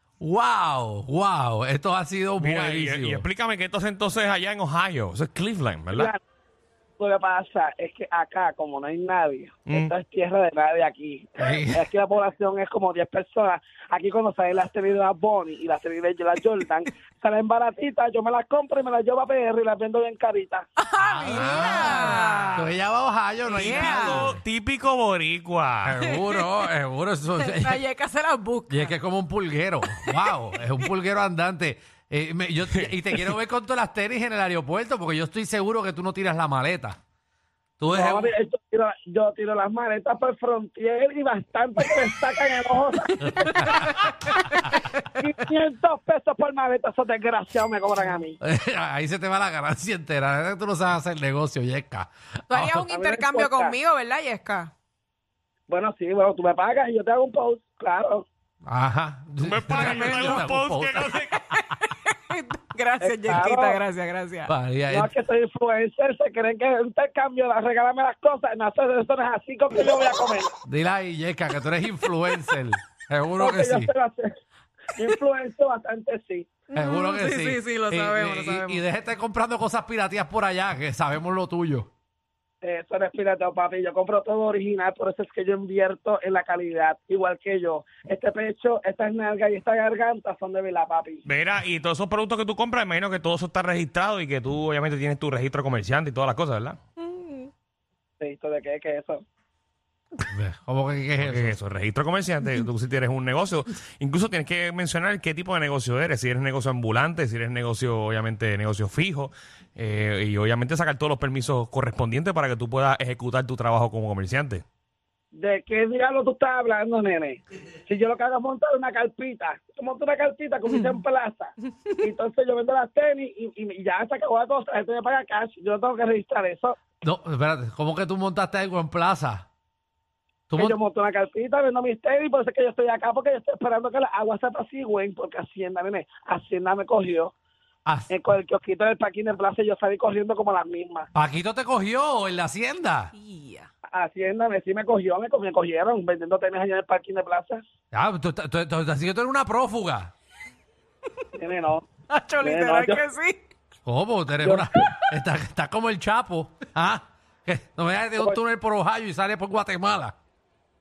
Wow, wow, esto ha sido Mira, y, buenísimo. y explícame que esto es entonces allá en Ohio. Eso es Cleveland, ¿verdad? Claro. Lo que pasa es que acá, como no hay nadie, esto es tierra de nadie aquí. Sí. Es que la población es como 10 personas. Aquí cuando salen las tenis de la Bonnie y las tenis de la Jordan, salen baratitas, yo me las compro y me las llevo a PR y las vendo bien caritas. Ah, entonces ella va a Ohio, no hay Yeah. nada. Típico, típico boricua. Seguro, seguro. eso- La yeca se la busca. Y es que es como un pulguero. Wow, es un pulguero andante. Eh, me- yo- y te quiero ver con todas las tenis en el aeropuerto porque yo estoy seguro que tú no tiras la maleta. Tú dejes No, un- yo, tiro, yo tiro las maletas para el frontier y bastante que me sacan el ojo. 500 pesos por maleta, esos desgraciados me cobran a mí. Ahí se te va la ganancia entera. Tú no sabes hacer negocio, Yesca. Tú harías Ah, un me intercambio importa. conmigo, ¿verdad, Yesca? Bueno, sí, bueno, tú me pagas y yo te hago un post, claro. Ajá. Me pagas, yo te hago un post, que no sé qué. gracias, Claro. Yesquita, gracias, gracias. María, No eh, es que soy influencer, se creen que es un intercambio, la- regálame las cosas. No, eso, eso no es así como yo voy a comer. Dile ahí, Yesca, que tú eres influencer. Seguro Porque que yo sí. soy bastante- yo influencio bastante, sí. Seguro que Mm, Sí, sí. sí, sí, lo Y- sabemos, lo y- sabemos. Y, déjate comprando cosas piratías por allá, que sabemos lo tuyo. Eh, Eso no es pirateo, papi. Yo compro todo original, por eso es que yo invierto en la calidad, igual que yo. Este pecho, estas nalgas y esta garganta son de vela, papi. Mira, y todos esos productos que tú compras, imagino que todo eso está registrado y que tú obviamente tienes tu registro comerciante y todas las cosas, ¿verdad? Sí, ¿esto de qué? ¿Qué es eso? ¿Cómo que qué es ¿Qué es eso? Registro comerciante. Tú si tienes un negocio, incluso tienes que mencionar qué tipo de negocio eres. Si eres negocio ambulante, si eres negocio, obviamente, negocio fijo. eh, y obviamente sacar todos los permisos correspondientes para que tú puedas ejecutar tu trabajo como comerciante. ¿De qué diablo tú estás hablando, nene? Si yo lo que hago es montar una carpita, yo monto una carpita con en plaza, y entonces yo vendo las tenis y, y- y ya se acabó la cosa, la gente me paga cash, yo no tengo que registrar eso. No, espérate, ¿cómo que tú montaste algo en plaza? Tú Eh, Que mon- yo monto una carpita, vendo mis tenis, por eso es que yo estoy acá, porque yo estoy esperando que las aguas se apacigüen, porque Hacienda, nene, Hacienda me cogió. Ah, Eh, con el kiosquito del Paquín en Plaza, yo salí corriendo como las mismas. Paquito te cogió en la hacienda. Ya. Hacienda, me sí me cogió, me, co- me cogieron vendiendo tenis allá en el Paquín de Plaza. Ah, tú, tú- tú- tú- así que tú eres una prófuga. Nene, no. Nacho, Bueno, literal yo- que sí. ¿Cómo? Tú eres una... Estás estás como el Chapo. ¿Ah? que No me dejes de un túnel por Ohio y sales por Guatemala.